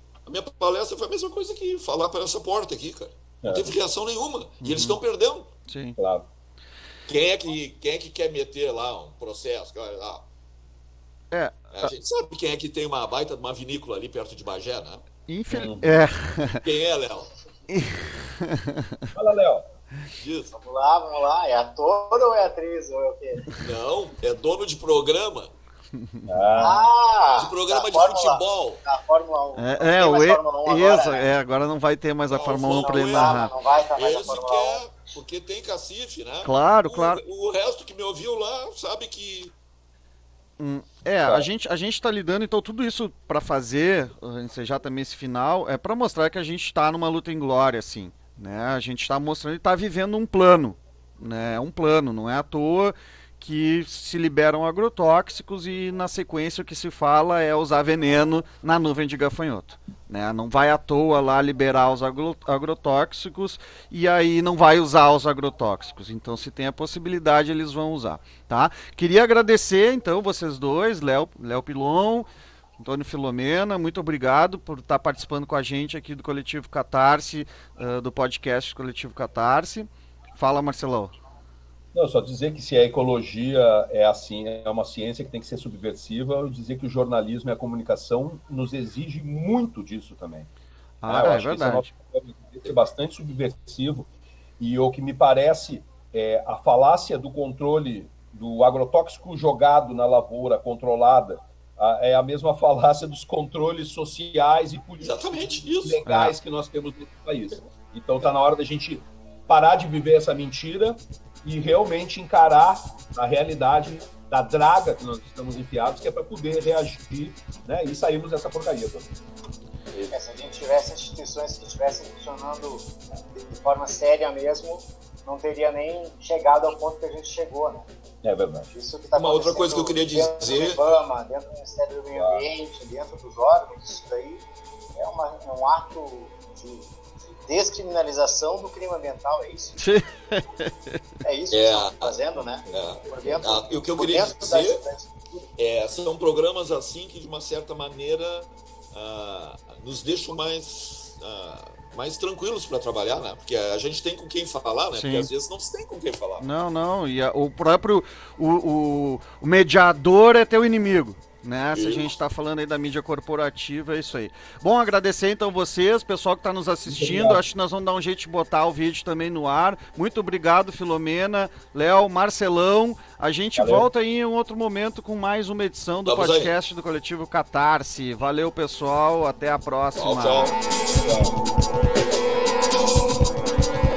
a minha palestra foi a mesma coisa que falar para essa porta aqui, cara. Não é. teve reação nenhuma. Uhum. E eles uhum. estão perdendo. Sim. Claro. Quem é, que, quem é que quer meter lá um processo? Ah, é, a, a gente sabe quem é que tem uma baita de uma vinícola ali perto de Bagé, né? Infel... Uhum. É. Quem é, Léo? Fala, Léo. Diz. Vamos lá, vamos lá. É ator ou é atriz? Ou é o quê? Não, é dono de programa. Ah, de programa de Fórmula, futebol. Da Fórmula 1. É, é, o e, agora, isso, né? é, agora não vai ter mais a não, Fórmula 1 para ele narrar. Não vai estar mais Esse a Fórmula quer, 1. Porque tem cacife, né? Claro, o, claro. O resto que me ouviu lá sabe que hum, é, a gente a gente está lidando então tudo isso para fazer, ensejar também esse final, é para mostrar que a gente está numa luta em glória, assim, né? A gente está mostrando e está vivendo um plano, né? É um plano, não é à toa que se liberam agrotóxicos e na sequência o que se fala é usar veneno na nuvem de gafanhoto. Né? Não vai à toa lá liberar os agrotóxicos e aí não vai usar os agrotóxicos. Então, se tem a possibilidade, eles vão usar. Tá? Queria agradecer, então, vocês dois, Léo, Pilon, Antônio Filomena, muito obrigado por estar participando com a gente aqui do Coletivo Catarse, uh, do podcast Coletivo Catarse. Fala, Marcelão. Não, só dizer que se a ecologia é assim, é uma ciência que tem que ser subversiva, eu dizer que o jornalismo e a comunicação nos exige muito disso também. Ah, é, é verdade. Que é bastante subversivo e o que me parece é a falácia do controle do agrotóxico jogado na lavoura controlada é a mesma falácia dos controles sociais e políticos Exatamente isso. legais é. que nós temos no país. Então está na hora da gente parar de viver essa mentira e realmente encarar a realidade da draga que nós estamos enfiados, que é para poder reagir né, e sairmos dessa porcaria também. É, se a gente tivesse instituições que estivessem funcionando de forma séria mesmo, não teria nem chegado ao ponto que a gente chegou, né? É verdade. Isso que tá Uma outra coisa que eu queria dizer. Dentro do IBAMA, dentro do Ministério do Meio Ambiente, dentro dos órgãos, isso daí é, uma, é um ato de descriminalização do crime ambiental, é isso? é isso que é, estão fazendo, né? É. Por dentro, ah, o que eu queria dizer é, são programas assim que, de uma certa maneira, ah, nos deixam mais, ah, mais tranquilos para trabalhar, né? Porque a gente tem com quem falar, né? Sim. Porque às vezes não se tem com quem falar. Não, não. E a, o próprio o, o, o mediador é teu inimigo. Né? Se a gente está falando aí da mídia corporativa, é isso aí. Bom, agradecer então vocês, pessoal que está nos assistindo. Acho que nós vamos dar um jeito de botar o vídeo também no ar. Muito obrigado, Filomena, Léo, Marcelão. A gente Valeu. volta aí em um outro momento com mais uma edição do Vamos podcast aí. do coletivo Catarse. Valeu, pessoal. Até a próxima. Tchau, tchau. tchau.